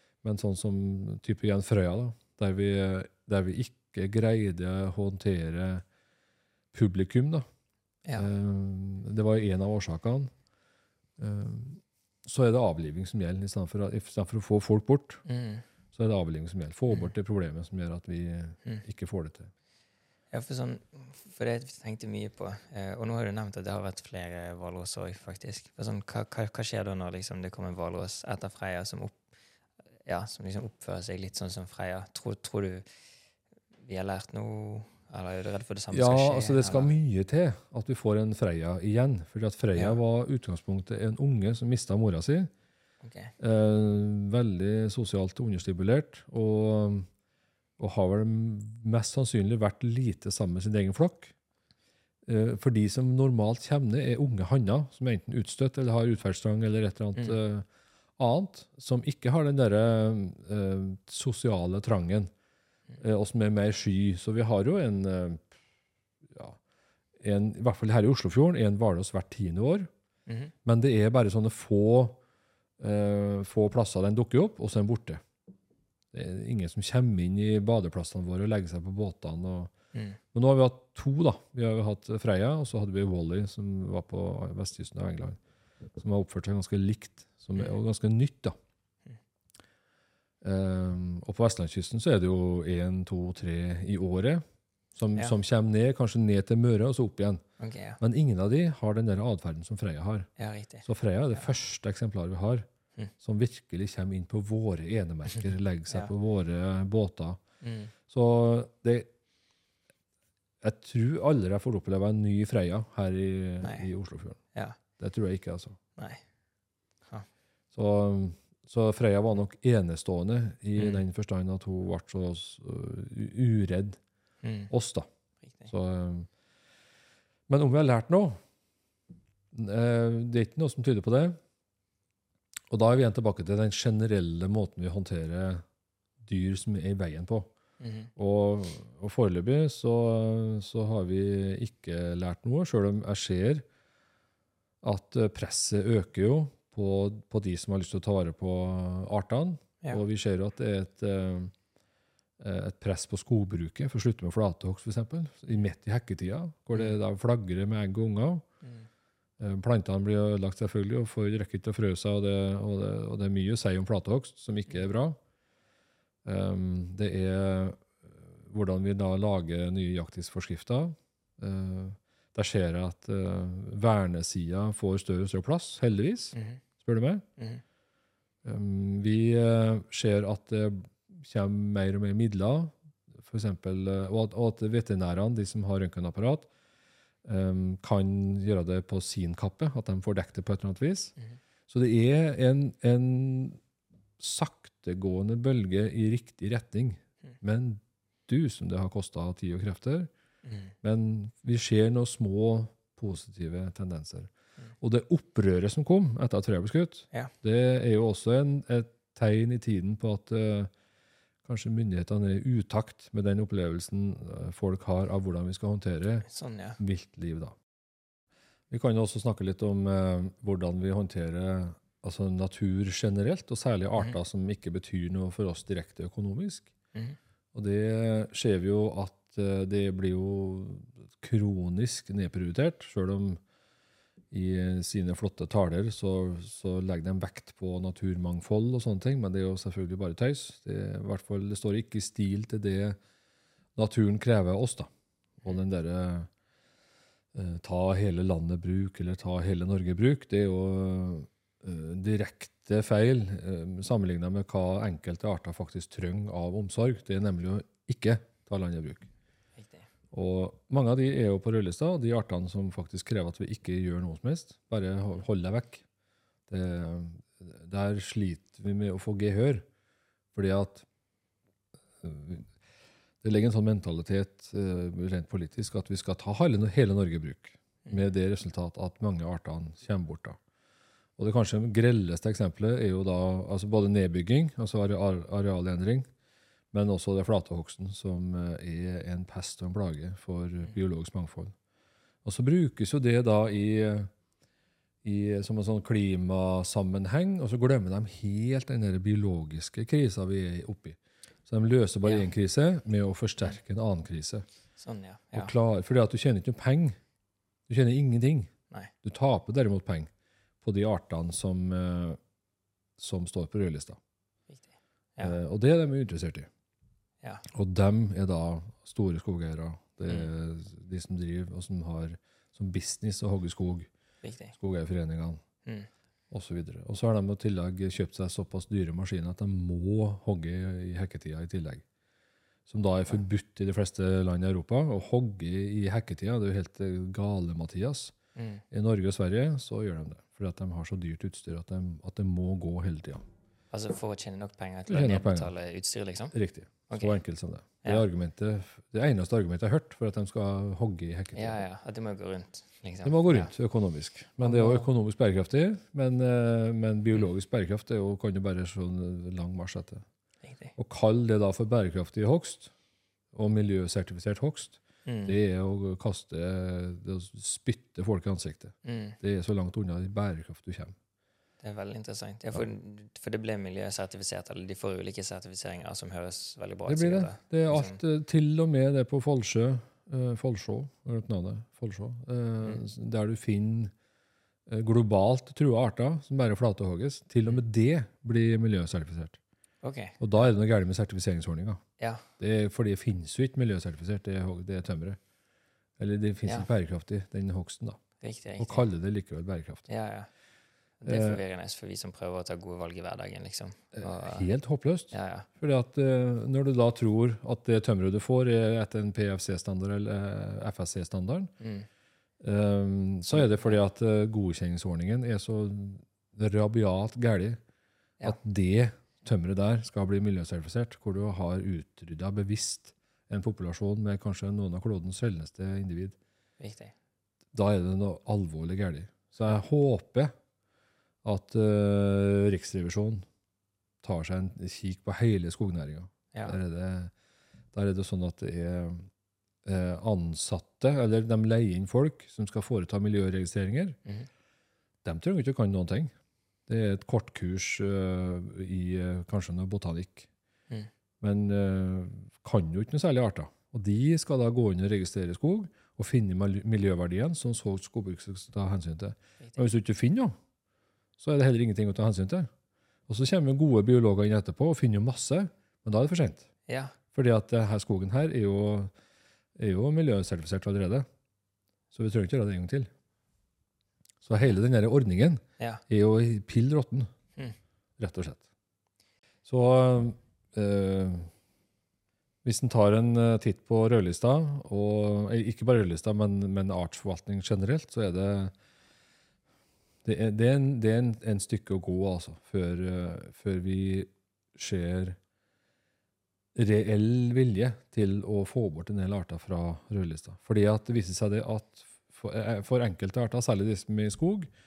Men sånn som type igjen Frøya, da, der vi, der vi ikke greide å håndtere publikum, da. Ja. Eh, det var en av årsakene. Eh, så er det avliving som gjelder. Istedenfor i stedet for å få folk bort, Mm. så er det avliving som gjelder. Få Mm. bort det problemet som gjør at vi Mm. ikke får det til. Ja, for sånn For det tenkte mye på. Eh, og nå har du nevnt at det har vært flere hvalross òg, faktisk. For sånn, hva, hva skjer da når liksom, det kommer en hvalross etter Freia som, opp, ja, som liksom oppfører seg litt sånn som Freya. Tror, tror du vi har lært noe, eller er du redd for det samme Ja, skal skje? Ja, altså det skal eller? mye til at vi får en Freya igjen. Fordi at Freya Ja. var utgangspunktet en unge som mista mora si. Okay. Eh, veldig sosialt understimulert. Og, og har vel mest sannsynlig vært lite sammen med sin egen flokk. Eh, for de som normalt kommer ned, er unge hanner som er enten utstøtt eller har utferdstrang eller et eller annet Mm. Annet, som ikke har den derre eh, sosiale trangen, eh, og som er mer sky. Så vi har jo en, eh, ja, en I hvert fall her i Oslofjorden en hvalross hvert tiende år. Mhm. Men det er bare sånne få, eh, få plasser den dukker opp, og så er den borte. Det er ingen som kommer inn i badeplassene våre og legger seg på båtene. Og... Mm. Men nå har vi hatt to. da. Vi har hatt Freia, og så hadde vi Wally, som var på vestkysten av England. Som har oppført seg ganske likt, som er jo ganske nytt. da. Um, og på vestlandskysten så er det jo én, to, tre i året som, Ja. som kommer ned, kanskje ned til Møre, og så opp igjen. Okay, ja. Men ingen av de har den der atferden som Freia har. ja. Så Freya er det første eksemplaret vi har Mm. som virkelig kommer inn på våre enemerker, legger seg på våre båter. Mm. Så det Jeg tror aldri jeg får oppleve en ny Freya her i, i Oslofjorden. Ja. Det tror jeg ikke, altså. Nei. Så, så Freya var nok enestående i Mm. den forstand at hun ble så, uredd Mm. oss, da. Så, men om vi har lært noe eh, Det er ikke noe som tyder på det. Og da er vi igjen tilbake til den generelle måten vi håndterer dyr som er i veien på. Mhm. Og, og foreløpig så, så har vi ikke lært noe, sjøl om jeg ser at presset øker jo på, på de som har lyst til å ta vare på artene. Ja. Og vi ser jo at det er et, eh, et press på skogbruket for å slutte med flatehogst, f.eks. Midt i hekketida, hvor det da flagrer med egg og unger. Mm. Eh, Plantene blir ødelagt, selvfølgelig, og får rekker ikke til å frø seg. Og det, og, det, og det er mye å si om flatehogst som ikke er bra. Um, det er hvordan vi da lager nye jakttidsforskrifter. Uh, der ser jeg at uh, vernesida får større og større plass, heldigvis, Mhm. Spør du meg. Mm. Um, vi uh, ser at det kommer mer og mer midler, for eksempel, uh, og, at, og at veterinærene, de som har røntgenapparat, um, kan gjøre det på sin kappe, at de får dekket det på et eller annet vis. Mm. Så det er en, en saktegående bølge i riktig retning. Mm. Men du som det har kosta tid og krefter. Mm. Men vi ser noen små positive tendenser. Mm. Og det opprøret som kom etter at Freya ble skutt, Ja. det er jo også en, et tegn i tiden på at uh, kanskje myndighetene er i utakt med den opplevelsen eh, folk har av hvordan vi skal håndtere Sånn, ja. viltliv. Da. Vi kan jo også snakke litt om uh, hvordan vi håndterer altså natur generelt, og særlig arter som ikke betyr noe for oss direkte økonomisk. Mm. Og det ser vi jo at uh, det blir jo kronisk nedprioritert, sjøl om i sine flotte taler så, så legger de vekt på naturmangfold og sånne ting, men det er jo selvfølgelig bare tøys. Det, i hvert fall, det står ikke i stil til det naturen krever oss, da. Og den derre eh, ta hele landet bruk, eller ta hele Norge bruk, det er jo eh, direkte feil eh, sammenligna med hva enkelte arter faktisk trenger av omsorg. Det er nemlig å ikke ta landet bruk. Og mange av de er jo på rødlista, de artene som faktisk krever at vi ikke gjør noe som helst. Bare hold deg vekk. Det, der sliter vi med å få gehør. Fordi at øh, det ligger en sånn mentalitet øh, rent politisk at vi skal ta hele, hele Norge i bruk. Med det resultat at mange artene kommer bort. da. Og det kanskje grelleste eksempelet er jo da altså både nedbygging, altså areal, arealendring, men også det flatehogsten, som eh, er en pest og en plage for biologisk mangfold. Og så brukes jo det da i, i som en sånn klimasammenheng, og så glemmer de helt den der biologiske krisa vi er oppi. Så de løser bare Ja. krise med å forsterke en annen krise. Sånn, ja. Ja. klar, fordi at du tjener ikke noe penger. Du tjener ingenting. Nei. Du taper derimot penger på de artene som, eh, som står på rødlista. Ja. Eh, og det er de interessert i. Ja. Og dem er da store skogeiere. Det er Mm. de som driver og som har som business å hogge skog. Skogeierforeningene Mm. osv. Og så har de i tillegg kjøpt seg såpass dyre maskiner at de må hogge i hekketida i tillegg. Som da er forbudt i de fleste land i Europa. Å hogge i hekketida det er jo helt eh, gale, Mathias. Mm. I Norge og Sverige så gjør de det. Fordi at de har så dyrt utstyr at, de, det må gå hele tida. Altså for å tjene nok penger til å nedbetale utstyr, liksom? Riktig. Ok. Så enkelt som det. Det, er Ja. argumentet, det eneste argumentet jeg har hørt for at de skal hogge i hekketida. Ja, ja. At det må gå rundt, liksom. Det må gå Ja. rundt økonomisk. Men det er jo økonomisk bærekraftig. Men, eh, men biologisk bærekraft er jo, kan jo bare sånn lang marsj etter. Riktig. Å kalle det da for bærekraftig hogst og miljøsertifisert hogst, Mm. det er å kaste det å spytte folk i ansiktet. Mm. Det er så langt unna bærekraft du kommer. Det er veldig interessant. Ja, for, for det ble miljøsertifisert, eller de får ulike sertifiseringer som høres veldig bra Det blir det. Det er Liksom. alt, eh, til og med det på Follsjø, uh, Follsjå, du hørt navnet? Follsjå, eh, Mm. der du finner eh, globalt trua arter som bare flatehogges. Til og med det blir miljøsertifisert. Ok. Og da er det noe galt med sertifiseringsordninga. Ja. Det fordi det finnes jo ikke miljøsertifisert, det, det er tømmeret. Eller det finnes Ja. ikke bærekraftig, den hogsten, da. Riktig. riktig. Og kaller kalle det likevel bærekraftig. Ja, ja. Det er Eh, forvirrende for vi som prøver å ta gode valg i hverdagen, liksom. Og, Helt håpløst. ja, ja. Fordi at uh, Når du da tror at det tømmeret du får, er etter en PFC-standard eller uh, FSC-standard, Mm. Um, så er det fordi at uh, godkjenningsordningen er så rabiat gæren Ja. At det tømmeret der skal bli miljøsertifisert, hvor du har utrydda bevisst en populasjon med kanskje noen av klodens sjeldneste individ, Viktig. da er det noe alvorlig galt. Så jeg håper at uh, Riksrevisjonen tar seg en kikk på hele skognæringa. Ja. Der, er det, der er det sånn at det er eh, ansatte, eller de leier inn folk som skal foreta miljøregistreringer. Mm. De trenger ikke å kan noen ting. Det er et kortkurs uh, i kanskje noe botanikk. Mm. Men kan jo ikke noe særlig arter. Og de skal da gå inn og registrere skog og finne miljøverdiene miljøverdien som så skogbruk skal ta hensyn til. Men hvis du ikke finner noe, så er det heller ingenting å ta hensyn til. Og så kommer gode biologer inn etterpå og finner jo masse, men da er det for sent. Ja. Fordi at denne skogen her er jo, er jo miljøsertifisert allerede. Så vi trenger ikke gjøre det en gang til. Så hele den der ordningen Ja. er jo pill råtten, Mm. rett og slett. Så eh, hvis en tar en eh, titt på rødlista, og eh, ikke bare rødlista, men, men artsforvaltning generelt, så er det det er, det er, en, det er en, en stykke å gå, altså, før, eh, før vi ser reell vilje til å få bort en del arter fra rødlista. Fordi at det viser seg det at for, eh, for enkelte arter, særlig de som er i skog,